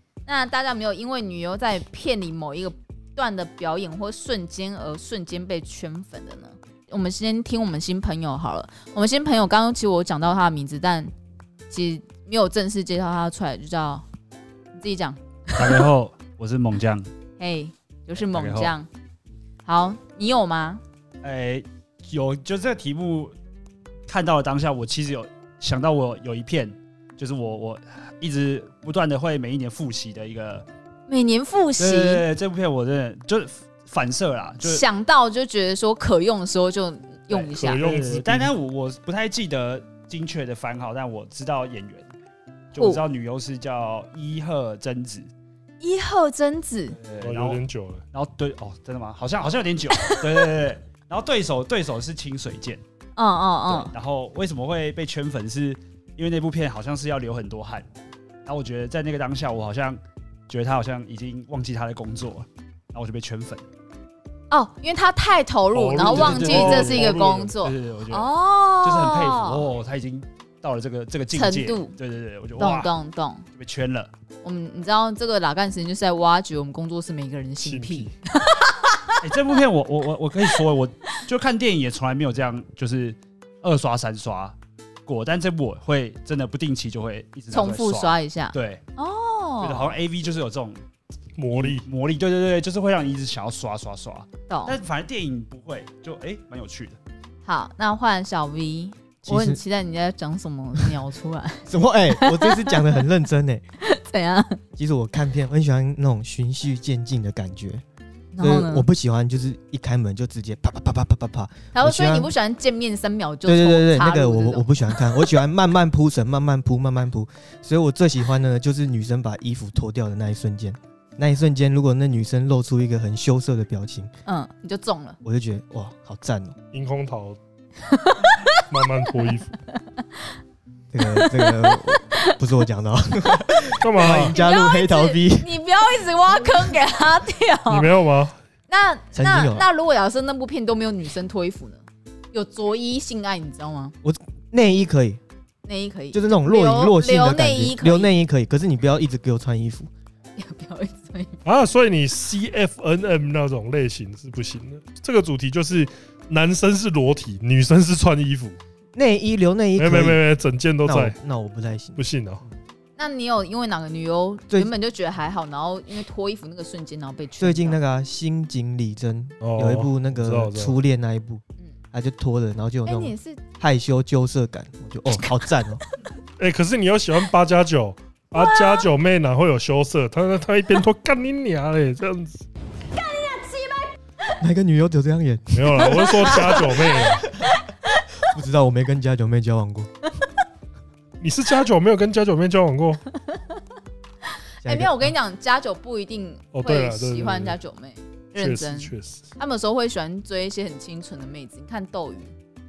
那大家有没有因为女优在片里某一个段的表演或瞬间而瞬间被圈粉的呢？我们先听我们新朋友好了。我们新朋友刚刚其实我讲到他的名字，但其实没有正式介绍他出来，就叫你自己讲。大家好，我是猛将。嘿，就是猛将。好，你有吗？哎、有就这个题目看到了当下，我其实有想到我有一片，就是我我一直不断的会每一年复习的一个。每年复习对对对，这部片我真的就是反射啦，就是想到就觉得说可用的时候就用一可下。用之对兵但但我我不太记得精确的番号，但我知道演员，就我知道女优是叫伊贺真子，一贺真子，哦，对，然有后点久了，然后对哦，真的吗？好像好像有点久，对对对对。然后对手对手是清水健，嗯嗯对，然后为什么会被圈粉是？因为那部片好像是要流很多汗，然后我觉得在那个当下，我好像觉得他好像已经忘记他的工作了，然后我就被圈粉。嗯，哦，因为他太投投入，入然后忘记对对对这是一个投入了工作对。对对，我觉得、哦，就是很佩服哦，他已经到了这个这个境界。程度对对对，我觉得懂哇，懂懂。就被圈了。我们你知道这个拉干时间就是在挖掘我们工作室每个人的性性癖癖，哎、这部片我我我我可以说，我就看电影也从来没有这样，就是二刷三刷过，但这部我会真的不定期就会一直拿出来重复刷。刷一下。对，觉得哦，好像 A V 就是有这种魔力。魔力，对对对，就是会让你一直想要刷刷刷。懂。但反正电影不会，就哎蛮、有趣的。好，那换小 V，其我很实期待你在讲什么鸟出来， 什么？哎、我这次讲的很认真哎、怎样？其实我看片，我很喜欢那种循序渐进的感觉，然所后以呢我？不喜欢就是一开门就直接啪啪啪啪啪啪啪。然后我所以喜欢你不喜欢见面三秒就对对对对，从那插个入我这我种不喜欢看， 我喜欢慢慢铺陈，慢慢铺，慢慢铺。所以我最喜欢的呢，就是女生把衣服脱掉的那一瞬间，那一瞬间，如果那女生露出一个很羞涩的表情，嗯，你就中了。我就觉得哇，好赞哦、樱空桃慢慢脱衣服，这个这个不是我讲的、哦，干嘛、欢迎加入黑桃 B。 你不要一直挖坑给他跳。 你没有吗？那曾经那有啊那如果假设那部片都没有女生脱衣服呢？有着衣性爱，你知道吗？内衣可以，内衣可以，就是那种若留隐若现的留感内衣觉可，以留内衣可以，可是你不要一直给我穿衣服。不要一直脱衣服啊，所以你 C F N M 那种类型是不行的。这个主题就是男生是裸体，女生是穿衣服，内衣留内衣没可有没有以，没有没有，整件都那我在，那我不太行。不信哦、那你有因为哪个女优最原本就觉得还好，然后因为脱衣服那个瞬间，然后被最近那个啊新井里真哦，有一部那知道个知道初恋那一部嗯，他就脱了，然后就有哎、那你也种是 害羞羞涩感，我就哦好赞哦。哎、可是你又喜欢八加九，啊，加九妹哪会有羞涩？她她一边拖干你娘嘞，这样子哪个女优有这样演？没有啦，我是说加九妹，啊不知道，我没跟家九妹交往过。你是加九没有跟加九妹交往过？哎、没有，我跟你讲，家九不一定哦对会了对对喜欢对家九妹， 认确实真，确实，他们有时候会喜欢追一些很清纯的妹子。你看斗鱼，